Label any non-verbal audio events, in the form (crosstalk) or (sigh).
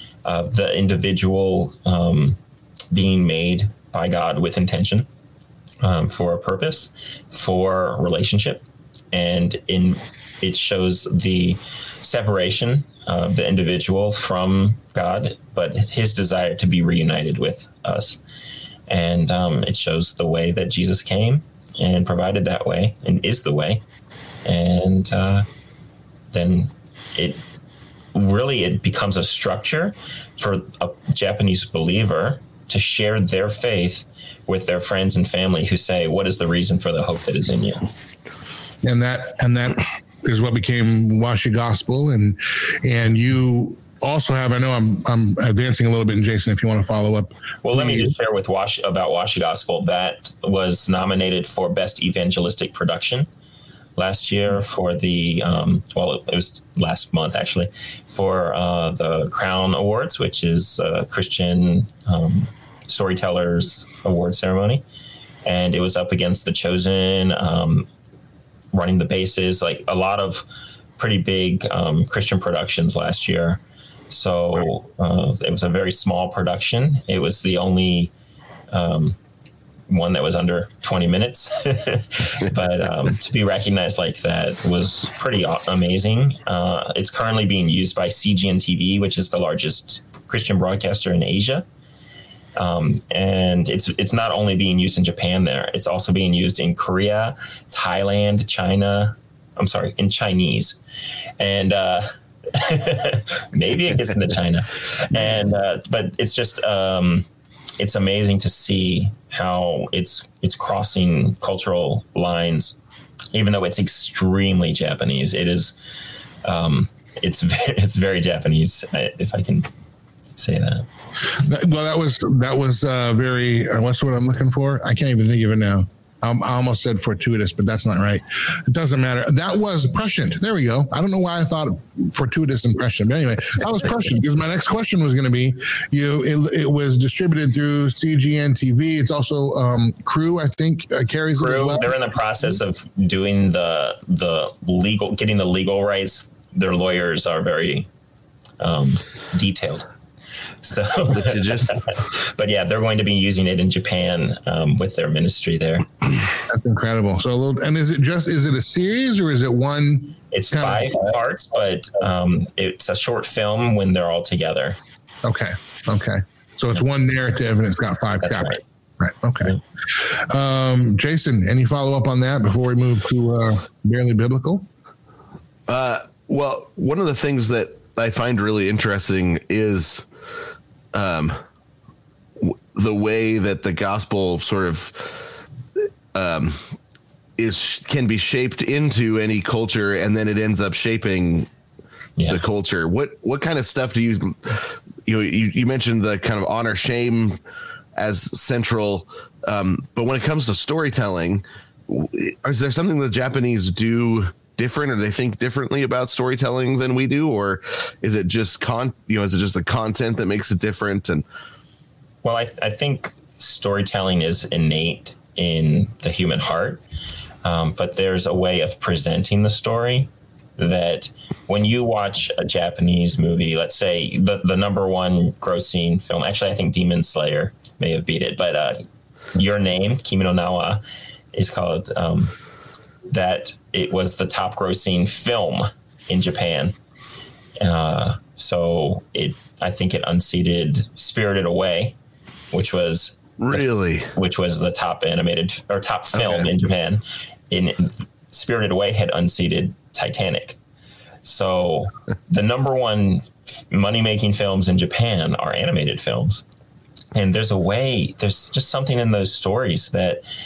of the individual um, being made by God with intention um, for a purpose, for relationship, and in it shows the separation of the individual from God, but his desire to be reunited with us. And um, it shows the way that Jesus came and provided that way and is the way. And uh, then it really it becomes a structure for a Japanese believer to share their faith with their friends and family who say, "What is the reason for the hope that is in you?" And that and that is what became Washi Gospel, and and you also have. I know I'm I'm advancing a little bit, Jason, if you want to follow up. Well, let me just share with Wash about Washi Gospel. That was nominated for Best Evangelistic Production last year for the um, well, it was last month actually for uh, the Crown Awards, which is a Christian um, Storytellers Award ceremony, and it was up against the Chosen, um, running the bases, like a lot of pretty big um, Christian productions last year. So uh, it was a very small production. It was the only um, one that was under 20 minutes. (laughs) but um, to be recognized like that was pretty amazing. Uh, it's currently being used by CGN TV, which is the largest Christian broadcaster in Asia. Um, and it's it's not only being used in Japan there; it's also being used in Korea, Thailand, China. I'm sorry, in Chinese, and uh, (laughs) maybe it gets into China, and uh, but it's just um, it's amazing to see how it's it's crossing cultural lines, even though it's extremely Japanese. It is, um, it's very, (laughs) it's very Japanese, if I can say that. Well, that was that was uh, very. Uh, what's what I'm looking for? I can't even think of it now. Um, I almost said fortuitous, but that's not right. It doesn't matter. That was prescient. There we go. I don't know why I thought fortuitous and prescient, but anyway, that was prescient because my next question was going to be, you. It, it, was distributed through CGN TV. It's also um, Crew, I think, uh, carries Crew. Well. They're in the process of doing the the legal, getting the legal rights. Their lawyers are very um, detailed. So, just, (laughs) but yeah, they're going to be using it in Japan um, with their ministry there. That's incredible. So, a little, and is it just is it a series or is it one? It's five of- parts, but um, it's a short film when they're all together. Okay. Okay. So it's one narrative and it's got five That's chapters. Right. Right. Okay. Um, Jason, any follow up on that before we move to uh, Bearly Biblical? Uh, well, one of the things that I find really interesting is um, the way that the gospel sort of um, is can be shaped into any culture, and then it ends up shaping yeah. the culture. What what kind of stuff do you you know you, you mentioned the kind of honor shame as central, um, but when it comes to storytelling, is there something the Japanese do? Different or they think differently about storytelling than we do? Or is it just con you know is it just the content that makes it different? And well i, I think storytelling is innate in the human heart. Um, but there's a way of presenting the story that when you watch a japanese movie let's say the, the number one grossing film actually i think demon slayer may have beat it but uh, your name kimi no na wa is called um, that it was the top grossing film in Japan. Uh, so it, I think it unseated Spirited Away, which was really, the, which was the top animated or top film okay. in Japan. In Spirited Away had unseated Titanic. So the number one money making films in Japan are animated films. And there's a way, there's just something in those stories that